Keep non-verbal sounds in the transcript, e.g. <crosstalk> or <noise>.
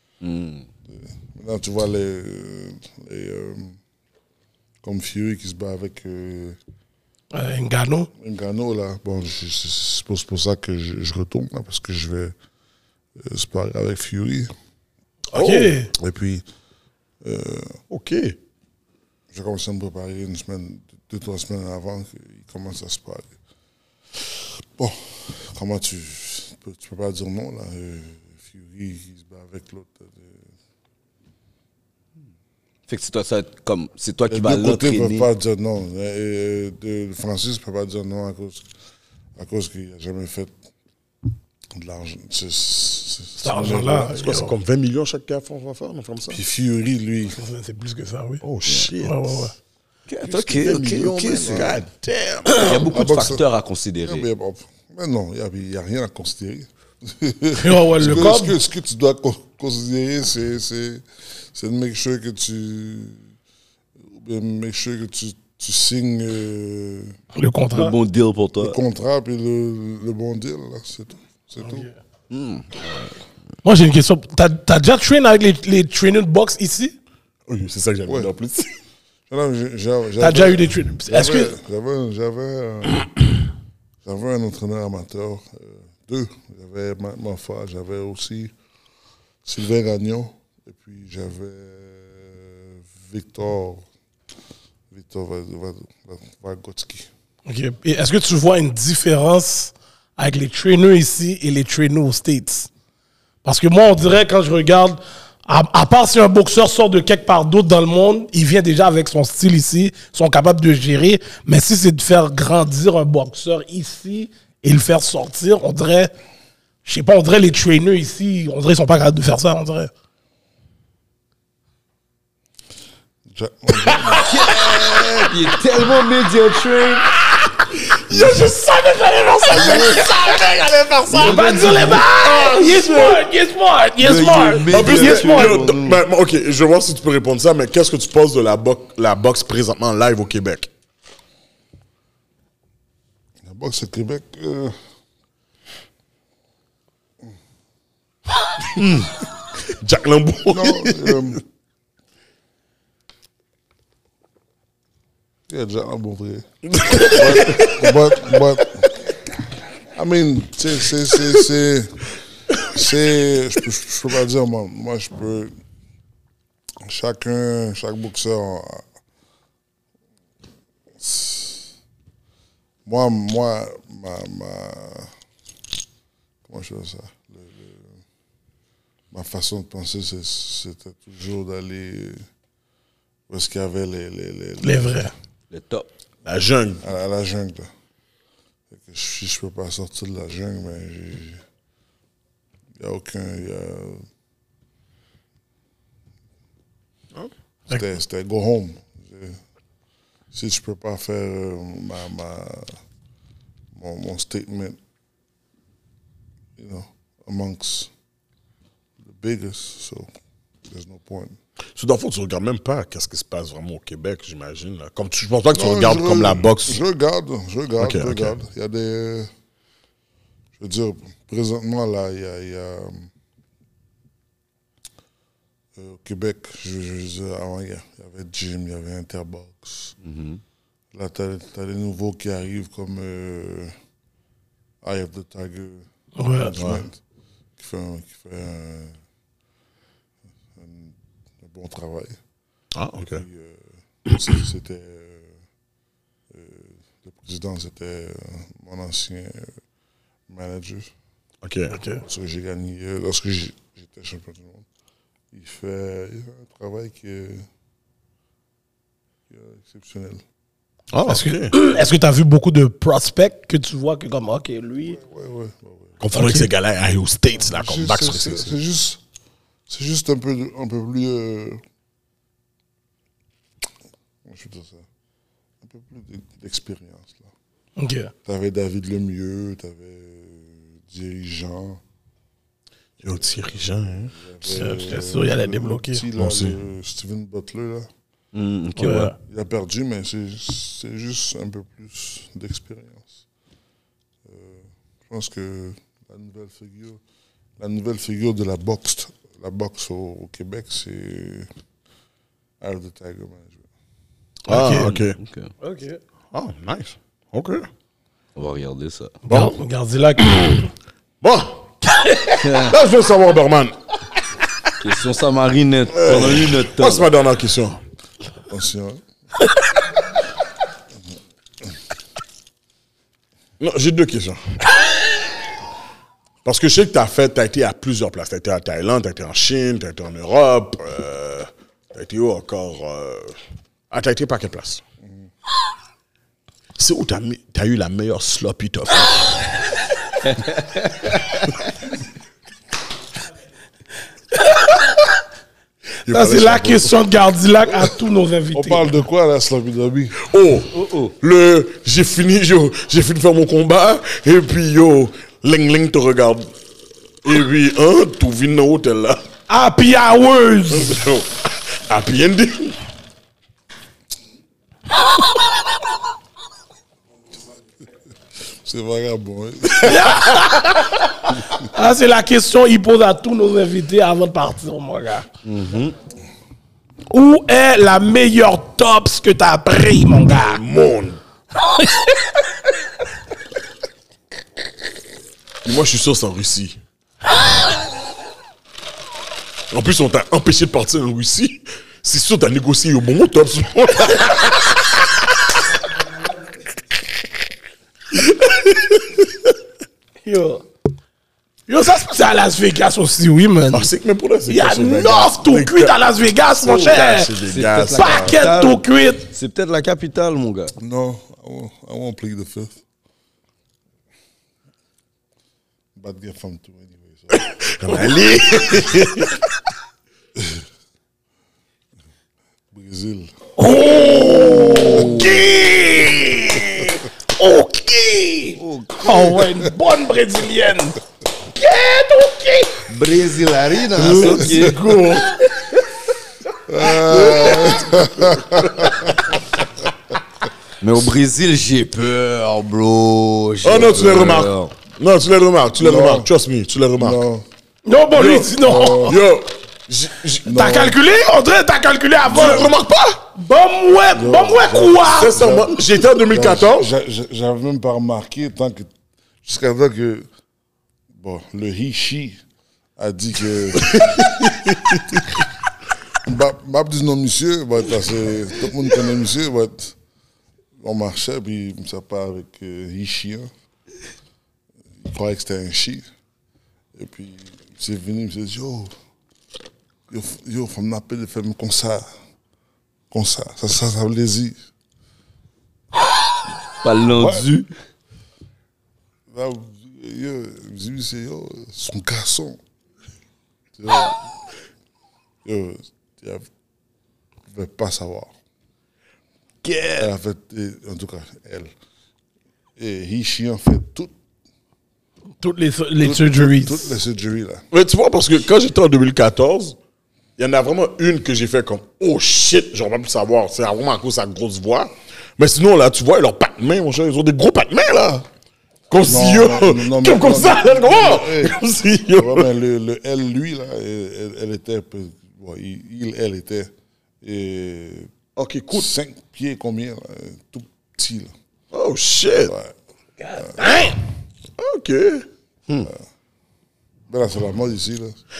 Maintenant, tu vois les, les, euh, comme Fury qui se bat avec euh, Euh, Ngannou. Ngannou, là. Bon, je- c'est c'est pour, c'est pour ça que je, je retourne là, parce que je vais euh, se parer avec Fury. Oh! OK. Et puis, euh, OK. j'ai commencé à me préparer une semaine, deux, trois semaines avant qu'il commence à se parler. Bon, comment tu. Tu peux, tu peux pas dire non, là. euh, Fury, il se bat avec l'autre. euh, Fait que c'est toi, ça va être comme, c'est toi Les qui vas deux côtés ne l'entraîner. peuvent pas dire non. Euh, euh, de- Francis ne peut pas dire non à cause, à cause qu'il n'a jamais fait de l'argent. C'est- c'est- Cet argent-là. C'est quoi, c'est comme 20 millions chaque gars font- va faire, non, comme ça? Puis Fury, lui. C'est plus que ça, oui. Oh shit. Ouais, ouais, ouais. Ok, ok, ok, ok. c'est- God damn. hein. Il y a beaucoup Ah, de bon, ça- facteurs à Ah, Non, considérer. mais, bon, mais non, il n'y a, rien <laughs> à considérer. Ouais, ouais, le ce, que, corps. ce que- ce que tu dois co- considérer, c'est, c'est, c'est de make sure que tu. de Make sure que tu, tu signes euh, Le contrat. Le bon deal pour toi. le contrat et le, le bon deal. là, c'est tout. C'est tout. Moi, j'ai une question. T'as as déjà traîné avec les, les trainers de boxe ici? Oui, c'est ça que j'aime Ouais. en plus. Non, non, j'ai- j'ai- T'as j'avais- déjà eu des trainers? Est-ce j'avais- que... J'avais, j'avais, euh, j'avais un entraîneur amateur, euh, deux. J'avais Ma- Manfa, j'avais aussi Sylvain Gagnon, et puis j'avais euh, Victor, Victor Va- Va- Va- Vagotsky. Ok. Et Est-ce que tu vois une différence avec les trainers ici et les trainers aux States? Parce que moi, on dirait, quand je regarde, à, à part si un boxeur sort de quelque part d'autre dans le monde, il vient déjà avec son style ici, ils sont capables de gérer. Mais si c'est de faire grandir un boxeur ici et le faire sortir, on dirait, je sais pas, on dirait les trainers ici, on dirait qu'ils sont pas capables de faire ça, on dirait. Ja- <laughs> Il est tellement médiocre. Yo, je savais que j'allais faire ça! Je savais que j'allais faire ça! Pas dire les bails! Ah, Yes, smart! Yes, smart! Yes, smart! En plus, Yes, yo, smart! yo, ben, ben, ok, je vais voir si tu peux répondre ça, mais qu'est-ce que tu penses de la, bo- la boxe présentement live au Québec? La boxe au Québec. euh, Jack Lambeau. non, euh, il y a déjà un bon vrai. but, but, I mean, c'est, c'est, c'est, c'est, c'est, je peux, je peux pas dire, moi, moi, je euh, peux, chacun, chaque boxeur a, Moi, moi, ma, ma- Comment je fais ça Le- le- Ma façon de penser, c'est- c'était toujours d'aller où est-ce qu'il y avait les... les, les, Les vrais. Le top. <laughs> La jungle. à, à la jungle. là. Fait que si je peux pas sortir de la jungle, mais il n'y a aucun. y a- C'était- C'était go home. Si je peux pas faire euh, ma, ma- mon, mon statement, you know, amongst the biggest, so there's no point. Sous dans le fond, tu regardes même pas qu'est-ce qui se passe vraiment au Québec, j'imagine. là. Comme tu, je pense pas que tu Non, regardes je- comme la boxe. Je regarde, je regarde, Ok, je ok. regarde. Il y a des. euh, Je veux dire, présentement, là, il y a. il y a, euh, euh, au Québec, je, je veux dire, avant, il y, a- il y avait Jim, il y avait Interbox. Mhm. Là, tu as, des nouveaux qui arrivent comme euh, Eye of the Tiger Ouais. Management, qui fait, un, qui fait un- un- un bon travail. Ah, ok. Puis, euh, c'est- c'était. euh, euh, le président, c'était euh, mon ancien euh, manager. Ok. Lorsque j'ai gagné, euh, lorsque j'ai- j'étais champion du monde, il fait il fait un travail qui est, qui est exceptionnel. Ah, Oh, ok. <clears throat> Est-ce que tu as vu beaucoup de prospects que tu vois que comme, OK, lui, Ouais, ouais, ouais, ouais. Comme faudrait que ces gars-là aillent aux States, là, comme Juste- back sur C'est c'est juste, c'est juste un peu, un peu plus. euh, comment je peux dire ça Un peu plus d'expérience, là. OK. T'avais David Lemieux, t'avais euh, Dirigeant. Yo, dirigeant, hein. C'est- J'étais sûr, il allait Le débloquer. Euh, petit, là, Moi aussi. le Steven Butler, là. Hum, ok, Ouais. ouais. Il a perdu, mais c'est c'est juste un peu plus d'expérience. Euh, je pense que la nouvelle figure, la nouvelle figure de la boxe, la boxe au, au Québec, c'est Art the Tiger Management. Ah, ok. Ok. OK. Ah, nice. Ok. On va regarder ça. Bon, regardez là. <clears throat> que- Bon. là, je veux savoir, Berman. Question Samarinette. On a eu notre Moi, c'est temps. ma dernière question. Attention, hein. Non, j'ai deux questions. Parce que je sais que t'as fait, t'as été à plusieurs places. T'as été en Thaïlande, t'as été en Chine, t'as été en Europe, euh, t'as été où encore euh, Ah, t'as été par quelle place C'est où t'as, mis- t'as eu la meilleure sloppy toffee Il Ça, fallait c'est la savoir. question de Gardilac à tous nos On invités. parle de quoi, là, Slappy Dobby Oh, le j'ai fini, yo, j'ai fini de faire mon combat et puis yo, Ling Ling te regarde. Et puis hein, tout vient dans l'hôtel là. <laughs> Happy Hours! Yo, Happy <laughs> ending. C'est vagabond. hein. Ah, c'est la question qu'il pose à tous nos invités avant de partir, mon gars. Mm-hmm. Où est la meilleure tops que t'as pris, mon gars? <laughs> Monde. Et moi je suis sûr que c'est en Russie. En plus on t'a empêché de partir en Russie. C'est sûr t'as négocié au bon top. ce moment. Yo. Yo, ça se passe à Las Vegas aussi, oui, man. Ah, c'est que même pour là, c'est Il y a pas sur Vegas. 9 tout C'est cuit que- à Las Vegas, mon Oh, cher. c'est Vegas. C'est peut-être la- Paquet tout cuit. C'est peut-être la capitale, mon gars. No, I won't, I won't plead the fifth. But get from two anyway. So. Allez. <laughs> Brésil. OK. OK. Oh, ouais, une bonne brésilienne. Get OK. Brésilarina. hein, C'est ok. <laughs> Mais au Brésil, j'ai peur, bro. J'ai Oh non, tu les peur. remarques. Non, tu les remarques, tu les remarques. Trust me, tu les remarques. Non, Non, bon, lui, il dit non. Yo, j- j- T'as calculé, André, t'as calculé avant. tu les remarques pas Bon, ouais, bon, ouais, quoi? Sincèrement, j'étais en 2014. j'a- j'a- J'avais même pas remarqué tant que. Jusqu'à temps que. Bon, le Hishi a dit que. Mbappé dit non, monsieur. But, parce que tout le monde connaît monsieur. But, On marchait, puis il me sépare avec euh, Ishia. Il croyait que c'était un chi. Et puis, c'est venu, il me dit Yo, yo, f- yo, faut m'appeler de faire un concert. Concert, ça, ça, ça veut dire. Pas l'endu. Là, yo, il me dit Oui, c'est yo, son garçon. Tu vois, Yo, il ne veut pas savoir. Elle a fait, et- en tout cas, elle. Et Ishii a fait toutes Toutes les, les surgeries. toutes les surgeries là. Mais tu vois, parce que quand j'étais en 2014, il y en a vraiment une que j'ai fait comme Oh shit, j'aurais pas pu savoir. C'est vraiment à cause de sa grosse voix. Mais sinon, là, tu vois, leurs pattes mains, mon cher, ils ont des gros pattes mains, là. Comme si, yo, non, non, mais- comme, comme non, ça, mais- là, comme, oh, Hey. comme si, yo. Ouais, mais le, le elle, lui, là, elle, elle était. un peu- bon, il, il, elle était. euh, Ok, cool. 5 pieds combien, là, euh, tout petit, là. Oh shit. Hein? Ok. Ben là, c'est la mode ici, là.